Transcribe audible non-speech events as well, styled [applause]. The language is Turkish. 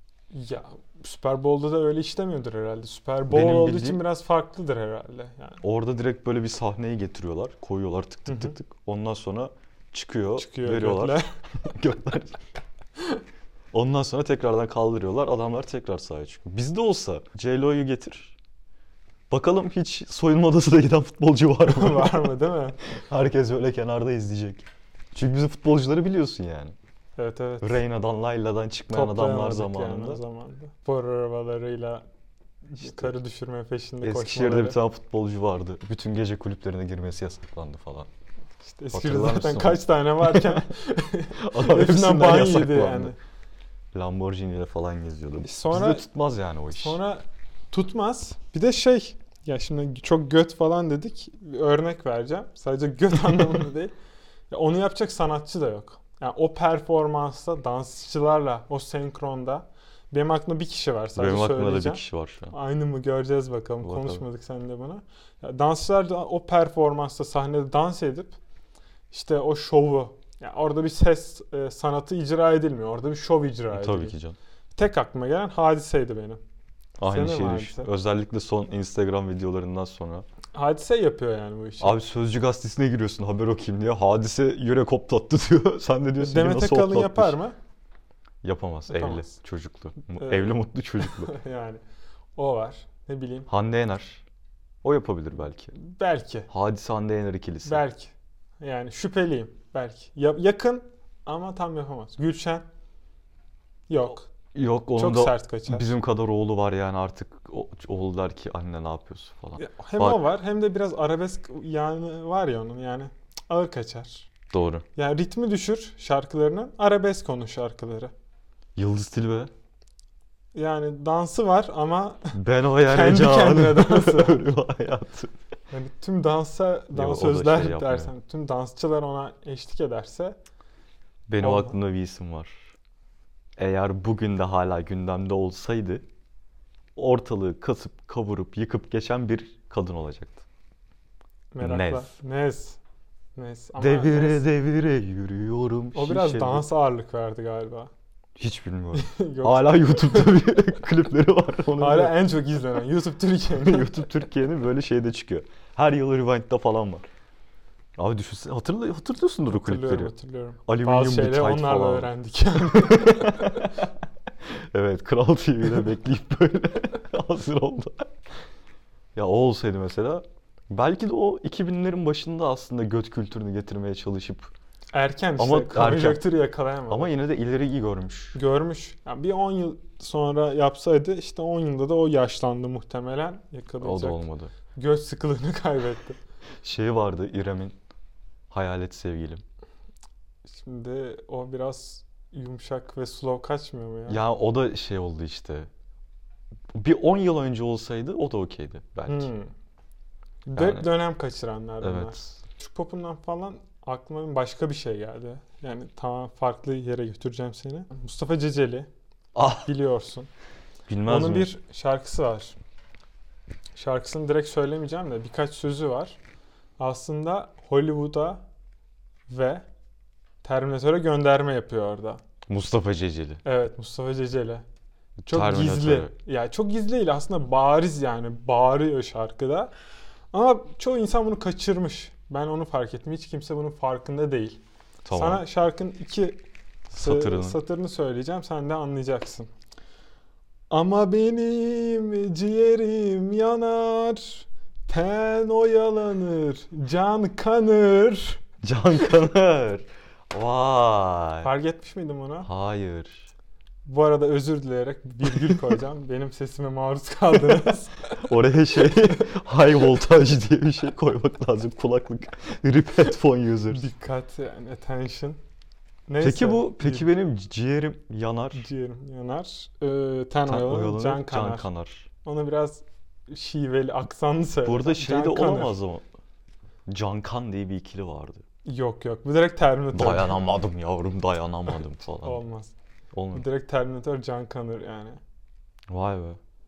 Ya Super Bowl'da da öyle işlemiyordur herhalde. Super Bowl Benim olduğu için bildiğim- biraz farklıdır herhalde. Yani Orada direkt böyle bir sahneyi getiriyorlar. Koyuyorlar tık Hı hı. tık tık tık. Ondan sonra çıkıyor, çıkıyor veriyorlar. götler. [laughs] Gönder. Ondan sonra tekrardan kaldırıyorlar. Adamlar tekrar sahaya çıkıyor. Bizde olsa J-Lo'yu getir. Bakalım hiç soyunma odasına giden futbolcu var [laughs] mı? Var mı değil mi? Herkes böyle kenarda izleyecek. Çünkü bizim futbolcuları biliyorsun yani. Evet evet. Reyna'dan, Layla'dan çıkmayan adamlar Toplayamadık yani o zamanında. zamanında. Spor arabalarıyla karı düşürme peşinde Eskişehir'de koşmaları. bir tane futbolcu vardı. Bütün gece kulüplerine girmesi yasaklandı falan. İşte Eskişehir'de Hatırlar zaten mısın kaç tane [laughs] varken [laughs] hepsinden Adam hepsinden ban yedi yasaklandı. yani. Lamborghini ile falan geziyordu. Sonra- Bizde tutmaz yani o iş. Sonra tutmaz. Bir de şey ya şimdi çok göt falan dedik. Bir örnek vereceğim. Sadece göt [laughs] anlamında değil. Ya onu yapacak sanatçı da yok. Yani o performansta dansçılarla o senkronda benim aklımda bir kişi var sadece Benim aklımda da bir söyleyeceğim. kişi var şu an. Aynı mı göreceğiz bakalım. Bakalım. Konuşmadık seninle bunu. Ya dansçılar da o performansta sahnede dans edip işte o şovu ya orada bir ses e, sanatı icra edilmiyor. Orada bir şov icra ediliyor. E, Tabii ki canım. Tek aklıma gelen hadiseydi benim. Aynı Senin şeyi var düşün. bize. Özellikle son Instagram videolarından sonra. Hadise yapıyor yani bu işi. Abi Sözcü Gazetesi'ne giriyorsun haber okuyayım diye. Hadise yürek hoplattı diyor. [laughs] Sen de diyorsun ki Demet nasıl Akalın hoplatmış. yapar mı? Yapamaz. Yapamaz. Evli. Çocuklu. Mu- Evet. Evli [laughs] mutlu çocuklu. yani o var. Ne bileyim. Hande Yener. O yapabilir belki. Belki. Hadise Hande Yener ikilisi. Belki. Yani şüpheliyim. Belki. Ya- yakın ama tam yapamaz. Gülşen. Yok. Yok onun Çok da sert kaçar. bizim kadar oğlu var yani artık. O, oğlu der ki anne ne yapıyorsun falan. Ya, Hem Bak. o var hem de biraz arabesk yani var ya onun yani. Cık, Ağır kaçar. Doğru. Yani ritmi düşür şarkılarının. Arabesk onun şarkıları. Yıldız Tilbe. yani dansı var ama [laughs] Ben o [laughs] yer Kendi kendine [laughs] dansı. hayatı. hani tüm dansa o da dansözler şey yapmıyor. dersen, tüm dansçılar ona eşlik ederse Benim Oldu. aklımda bir isim var. Eğer bugün de hala gündemde olsaydı ortalığı kasıp kavurup yıkıp geçen bir kadın olacaktı. merakla. Nez. Nez. Nez. Ama devire Nez- devire yürüyorum O biraz şişeli. dans ağırlık verdi galiba. [laughs] Hiç bilmiyorum. Yok, hala YouTube'da bir [laughs] klipleri var. Onu hala biliyorum. en çok izlenen [laughs] YouTube Türkiye'nin. YouTube Türkiye'nin böyle şeyde çıkıyor. Her yıl Rewind'da falan var. Abi düşünsene hatırla, hatırlıyorsundur o hatırlıyorum klipleri. hatırlıyorum. Alüminyum Bazı bir şeyleri tayt onlarla falan. öğrendik. [laughs] Evet [laughs] Kral TV'de bekleyip böyle [laughs] hazır oldu. Ya o olsaydı mesela belki de o 2000'lerin başında aslında göt kültürünü getirmeye çalışıp Erken işte Ama ama erken. konjöktürü yakalayamadı. ama yine de ileriyi görmüş. Görmüş. Ya bir 10 yıl sonra yapsaydı işte 10 yılda da o yaşlandı muhtemelen. O da Yakalayacak. olmadı. Göz sıkılığını [laughs] kaybetti. Şey vardı İrem'in Hayalet Sevgilim. Şimdi o biraz yumuşak ve slow kaçmıyor mu ya? Ya o da şey oldu işte. Bir 10 yıl önce olsaydı o da okeydi belki. Hmm. De- Yani- dönem kaçıranlar bunlar. Evet. Türk popundan falan aklıma başka bir şey geldi. Yani tamam farklı yere götüreceğim seni. Mustafa Ceceli Ah biliyorsun. bilmez Onun miyim? bir şarkısı var. Şarkısını direkt söylemeyeceğim de birkaç sözü var. Aslında Hollywood'a ve Terminatör'e gönderme yapıyor orada. Mustafa Ceceli. Evet Mustafa Ceceli. Çok Terminatör'e. gizli. Ya çok gizli değil aslında bariz yani bağırıyor şarkıda. Ama çoğu insan bunu kaçırmış. Ben onu fark ettim. Hiç kimse bunun farkında değil. Tamam. Sana şarkının iki Satırını. satırını. satırını söyleyeceğim. Sen de anlayacaksın. Ama benim ciğerim yanar. Ten oyalanır. Can kanır. Can Kanar. Vay. Fark etmiş miydim onu? Hayır. Bu arada özür dileyerek virgül [laughs] koyacağım. Benim sesime maruz kaldınız. Oraya şey [laughs] high voltage diye bir şey koymak lazım. Kulaklık. Rip headphone user. Dikkat yani attention. Peki bu peki benim ciğerim yanar. ciğerim yanar. Ee, ten Tan- oyalanır, oyalanır, can kanar. Can kanar. Onu biraz şiveli, aksanlı söyle. Burada şey de kanar. olamaz ama. Can Kan diye bir ikili vardı. Yok yok. Bu direkt Terminator. Dayanamadım yavrum dayanamadım falan. Olmaz. Olmuyor. Bu direkt Terminator can kanır yani. Vay be.